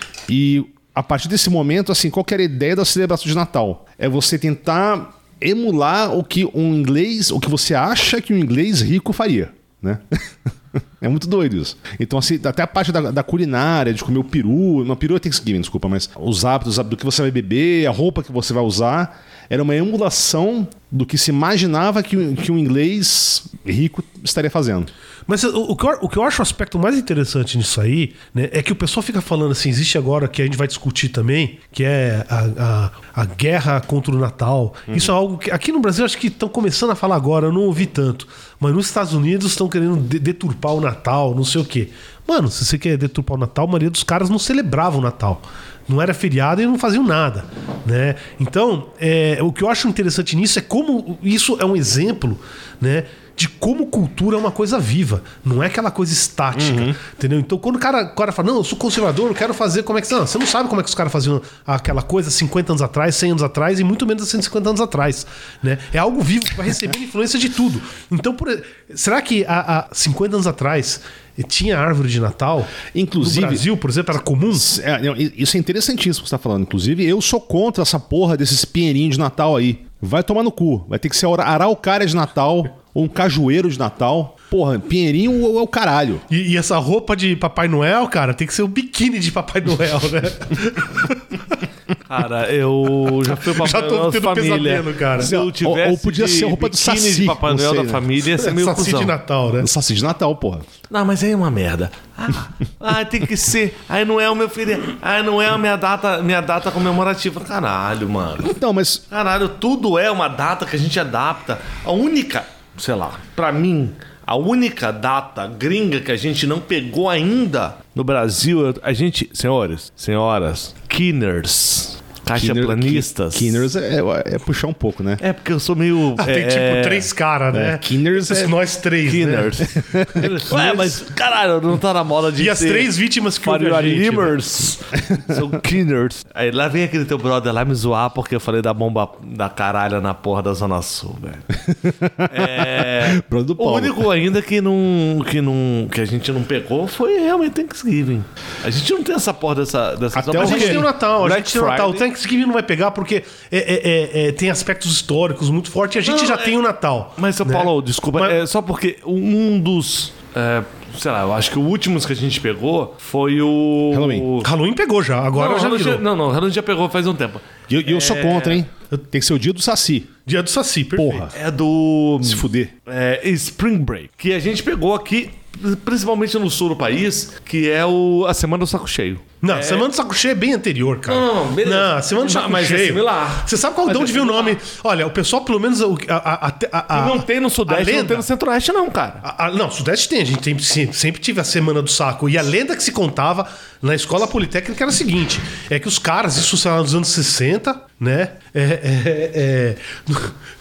E a partir desse momento, assim, qual que era a ideia da celebração de Natal? É você tentar emular o que um inglês, o que você acha que um inglês rico faria, né? É muito doido isso. Então, assim, até a parte da, da culinária, de comer o peru. Não, peru é Thanksgiving, desculpa, mas os hábitos, do que você vai beber, a roupa que você vai usar. Era uma emulação do que se imaginava que, um- que um inglês rico estaria fazendo. Mas o, o que eu, o que eu acho o aspecto mais interessante nisso aí, né, é que o pessoal fica falando assim, existe agora que a gente vai discutir também, que é a, a, a guerra contra o Natal. Isso é algo que aqui no Brasil acho que estão começando a falar agora, eu não ouvi tanto. Mas nos Estados Unidos estão querendo de- deturpar o Natal, não sei o quê. Mano, se você quer deturpar o Natal, a maioria dos caras não celebrava o Natal. Não era feriado e não faziam nada, né? Então, é, o que eu acho interessante nisso é como isso é um exemplo, né? de como cultura é uma coisa viva, não é aquela coisa estática, Uhum. entendeu? Então quando o cara, o cara fala, não, eu sou conservador, eu quero fazer como é que... Não, você não sabe como é que os caras faziam aquela coisa 50 anos atrás, 100 anos atrás e muito menos há 150 anos atrás, né? É algo vivo que vai receber influência de tudo. Então, por... será que há, há 50 anos atrás tinha árvore de Natal? Inclusive- No Brasil, por exemplo, era comum? É, não, i- isso é interessantíssimo que você tá falando. Inclusive, eu sou contra essa porra desses pinheirinhos de Natal aí. Vai tomar no cu. Vai ter que ser ara- araucária de Natal ou um cajueiro de Natal. Porra, pinheirinho é o caralho. E, e essa roupa de Papai Noel, cara, tem que ser o biquíni de Papai Noel, né? Cara, eu já fui o Papai Já tô Noel da tendo família. pesadelo, cara. Se eu Ou- tivesse ou podia de ser roupa do biquíni saci, de Papai não Noel sei, da né? família, ia ser meio Saci é cuzão. de Natal, né? Saci de Natal, porra. Não, mas aí é uma merda. Ah, ah, tem que ser. Aí não é o meu filho. Aí não é a minha data, minha data comemorativa. Caralho, mano. Então, mas Caralho, tudo é uma data que a gente adapta. A única, sei lá, pra mim, a única data gringa que a gente não pegou ainda no Brasil, eu- a gente, senhores, senhoras, kinners. Caixaplanistas. Kinners é, é- é puxar um pouco, né? É porque eu sou meio. Ah, tem é, tipo três caras, né? Kinners é- Nós três, né? Kinners. Ué, mas caralho, não tá na moda de. E as ser três vítimas que houve Fario a gente, né? Animers. São Kinners. Aí lá vem aquele teu brother lá me zoar porque eu falei da bomba da caralho na porra da Zona Sul, velho. É. Brother do O Paulo. único ainda que não, que não. que a gente não pegou foi realmente Thanksgiving. A gente não tem essa porra dessa. dessa Até só- o A mas quê? gente tem o Natal, a Black gente tem o Natal. O Friday. Thanksgiving não vai pegar porque é- é- é- é, tem aspectos históricos muito fortes e a gente Não, já é- tem o Natal. Mas, seu né? Paulo, desculpa, Mas- é só porque um dos. é, sei lá, eu acho que o último que a gente pegou foi o. Halloween. o- Halloween pegou já, agora não, já Halloween virou. já, não, não, Halloween já pegou faz um tempo. E eu, e eu é, sou contra, hein? Tem que ser o dia do Saci. Dia do Saci, perfeito. Porra. É do. Se fuder. é, Spring Break, que a gente pegou aqui, principalmente no sul do país, que é o, a Semana do Saco Cheio. Não, Semana do Saco Cheio é bem anterior, cara. Não, não, beleza. Não, Semana do Saco Mas é Cheio. similar. Você sabe qual de Mas é onde veio o similar. nome? Olha, o pessoal, pelo menos. o- A, a- a- a- a- não tem no a Sudeste, lenda, não tem no Centro-Oeste, não, cara. A- a- não, Sudeste tem, a gente tem- sempre, sempre tive a Semana do Saco. E a lenda que se contava na escola politécnica era a seguinte: é que os caras, isso sei lá, nos anos 60, né? É, é, é,